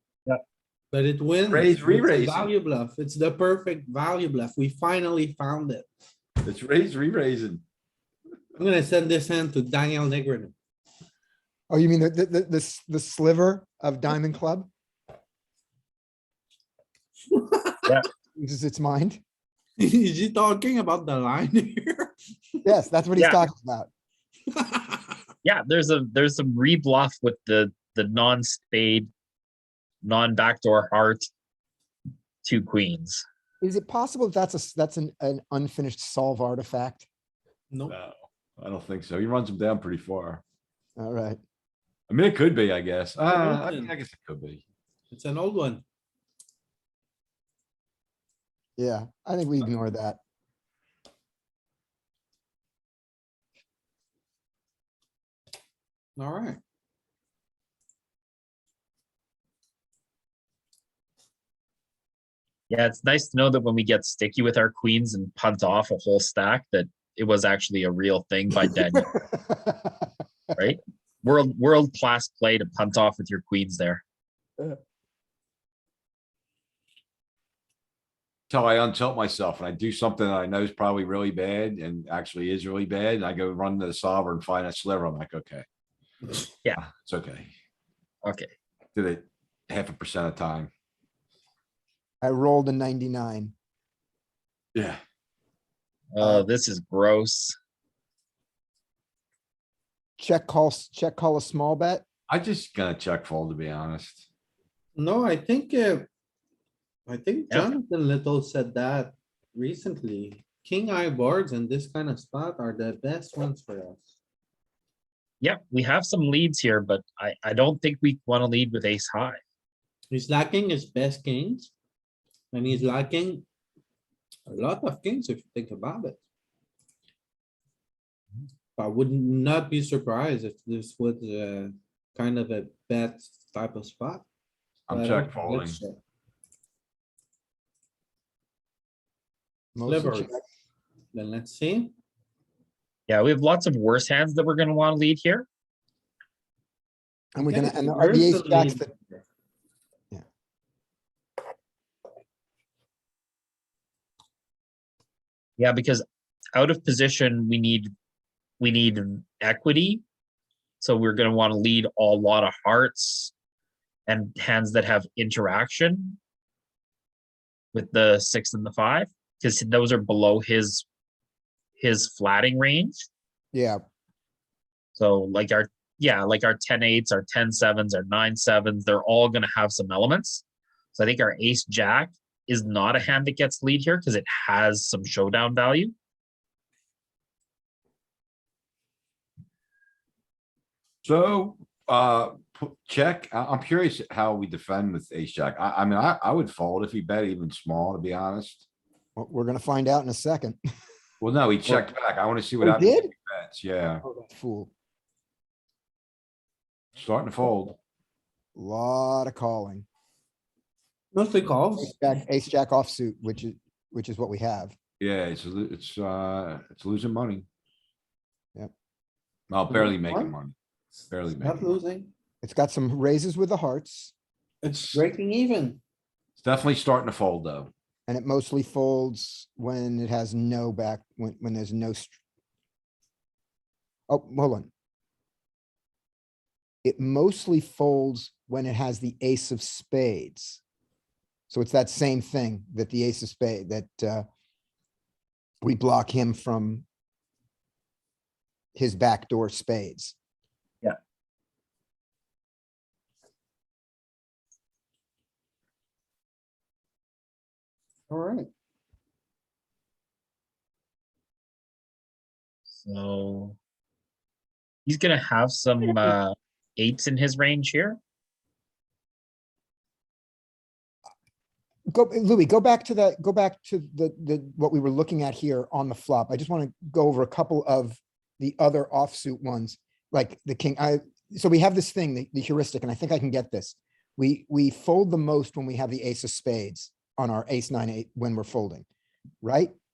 Yeah. But it wins. Raise, It's a re-raise. Value bluff. It's the perfect value bluff. We finally found it. It's raise, re-raising. I'm gonna send this hand to Daniel Negreanu. Oh, you mean the, the, the, the s- the sliver of Diamond Club? Yeah. Uses its mind. Is he talking about the line here? Yes, that's what he's Yeah. talking about. Yeah, there's a there's some rebluff with the the non spade, non backdoor heart, two queens. Is it possible that that's a, s- that's an, an unfinished solve artifact? No, No, I don't think so. He runs them down pretty far. Alright, I mean, it could be, I guess. Uh, I open. mean, I guess it could be. it's an old one. yeah, I think we ignore that. Alright. Yeah, it's nice to know that when we get sticky with our queens and punt off a whole stack, that it was actually a real thing by Daniel. right? World world class play to punt off with your queens there. Till I untilt myself and I do something that I know is probably really bad and actually is really bad. And I go run to the sovereign, find a sliver. I'm like, okay. Ah, Yeah. It's okay. Okay. Did it half a percent of time. I rolled a ninety-nine. Yeah. Oh, this is gross. Check call, s- check call a small bet. I just gonna check fold, to be honest. No, I think, uh, I think Yeah. Jonathan Little said that recently. King eye boards and this kind of spot are the best ones for us. Yeah, we have some leads here, but I, I don't think we want to lead with ace high. He's lacking his best kings. And he's lacking a lot of kings if you think about it. I would not be surprised if this was uh kind of a bet type of spot. I'm but I check don't think folding. it's, uh, Mostly Sliver. check. Then let's see. Yeah, we have lots of worse hands that we're gonna want to lead here. And we're gonna, Yeah, and the there's RBA the stacks lead. that, Yeah. Yeah, because out of position, we need, we need equity. So we're gonna want to lead a lot of hearts and hands that have interaction with the six and the five, because those are below his, his flatting range. yeah, So like our yeah, like our 10 eights, our 10 sevens, our 9 sevens, they're all gonna have some elements. So I think our ace jack is not a hand that gets lead here because it has some showdown value. So, uh, p- check, I, I'm curious how we defend with ace jack. I, I mean, I, I would fold if he bet even small, to be honest. we're we're gonna find out in a second. Well, no, he checked back. I wanna see what Oh, happens. if did? he bets. Yeah, Fool, starting to fold. lot of calling. Mostly calls. Ace jack, ace jack offsuit, which is, which is what we have. Yeah, it's, a lo- it's, uh, it's losing money. Yep. Well, barely money? making money. Barely Not making. money. losing. It's got some raises with the hearts It's breaking even. It's definitely starting to fold though. and it mostly folds when it has no back, when, when there's no. str- Oh, hold on. It mostly folds when it has the ace of spades. So it's that same thing that the ace of spade, that, uh, we block him from his backdoor spades. Alright, So he's gonna have some uh eights in his range here. Go, Louis, go back to that, go back to the, the, what we were looking at here on the flop. I just want to go over a couple of the other offsuit ones, like the king, I, so we have this thing, the- the heuristic, and I think I can get this. We, we fold the most when we have the ace of spades on our ace nine eight when we're folding, right?